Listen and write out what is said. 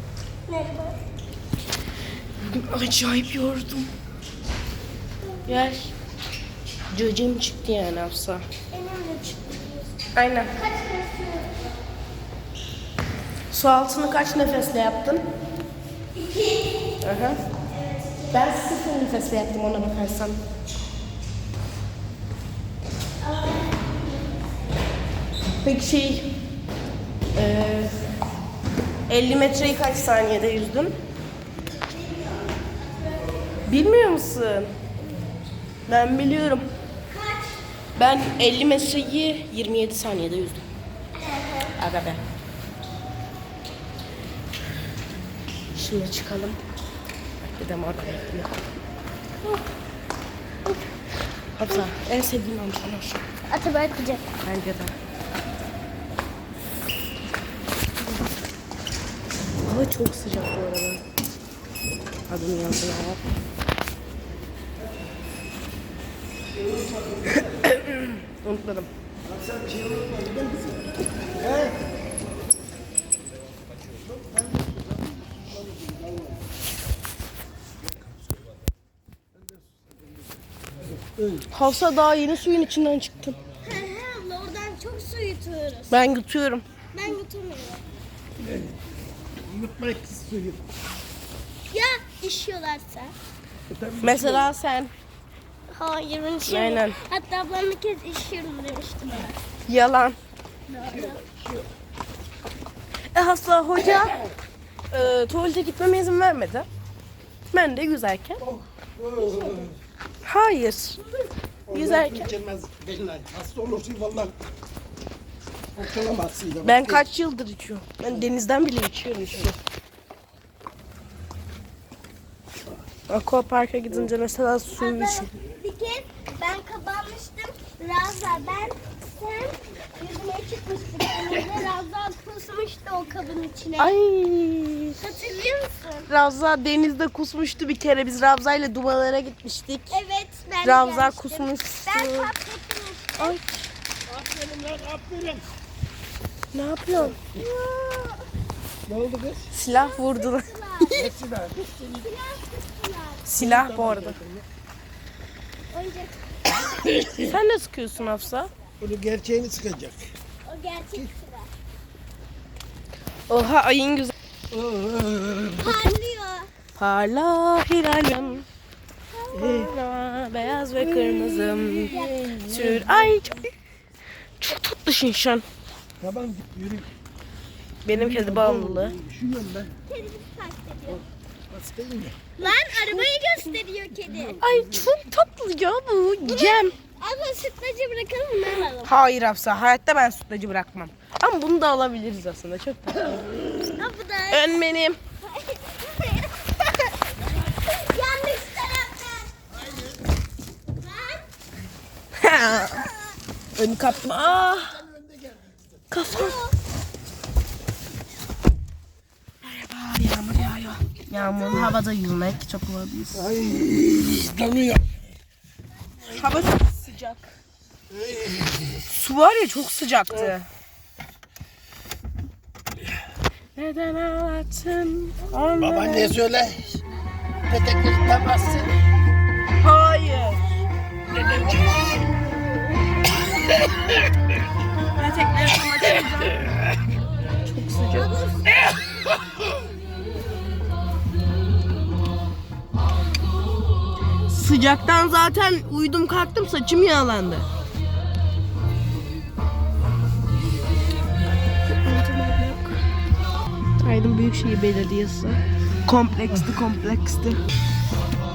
Merhaba. Bugün acayip yordum. Gel. Cacım çıktı yani Hafsa. Benim de çıktı. Aynen. Kaç kere Su altını kaç nefesle yaptın? İki. Aha. Ben sıfır nefesle yaptım ona bakarsan. Peki şey... eee 50 metreyi kaç saniyede yüzdün? Bilmiyor musun? Ben biliyorum. Kaç? Ben 50 metreyi 27 saniyede yüzdüm. Aga be. Şimdi çıkalım. Bir de marka bekliyor. Hafsa en sevdiğim antrenör. Atabey Kucak. Bence de. Hava çok sıcak bu arada. Adım yazın. Unutmadım. Hafsa daha yeni suyun içinden çıktım. He he abla oradan çok su yutuyoruz. Ben yutuyorum. Ben yutamıyorum. Yutmak istiyorum. Ya işiyorlarsa? Mesela sen Hayır ben işiyorum. Aynen. Hatta ablam bir kez işiyorum demişti bana. yalan. E hasta hoca e, tuvalete gitmeme izin vermedi. Ben de yüzerken. Hayır. Yüzerken. Hasta olursun vallahi. Ben kaç yıldır içiyorum. Ben denizden bile içiyorum su. Aqua Park'a gidince mesela su için. bir kez ben kapanmıştım. Razza ben sen yüzmeye çıkmıştık. Denizde Razza kusmuştu o kabın içine. Ay. Hatırlıyor musun? Ravza denizde kusmuştu bir kere. Biz Ravza ile Dubalara gitmiştik. Evet ben Ravza gelmiştim. kusmuştu. Ben kaptırmıştım. Ay Aferin lan aferin. Ne yapıyorsun? Ne oldu kız? Silah vurdular. De. Silah bu arada. Sen de sıkıyorsun Hafsa. Bunu gerçeğini sıkacak. o gerçek sıra. Oha ayın güzel. Parlıyor. Parla hilalım. Parla beyaz ve kırmızım. Sür. Ay çok, çok tatlı şinşan. Tamam yürü. Benim kedi bağımlılığı. Üşüyorum ben. Kedi bizi takip ediyor. Hastayım ya. Lan arabayı gösteriyor kedi. Ay çok tatlı ya bu. Cem. Abla sütlacı bırakalım mı alalım? Hayır Hafsa hayatta ben sütlacı bırakmam. Ama bunu da alabiliriz aslında çok tatlı. Bu da. Ön benim. Yanlış taraftan. Lan. Ön kaptım. Ah. Kafam. Merhaba yağmur yağıyor. Yağmur havada yüzmek çok olabilir. Ay donuyor. Hava çok sıcak. Su var ya çok sıcaktı. Neden ağlattın? onları? Babaanneye söyle. Petekleri bassın. Hayır. Petekleri açacağım. Çok sıcak. Sıcaktan zaten uyudum kalktım saçım yağlandı. Aydın Büyükşehir Belediyesi. Kompleksti, kompleksti.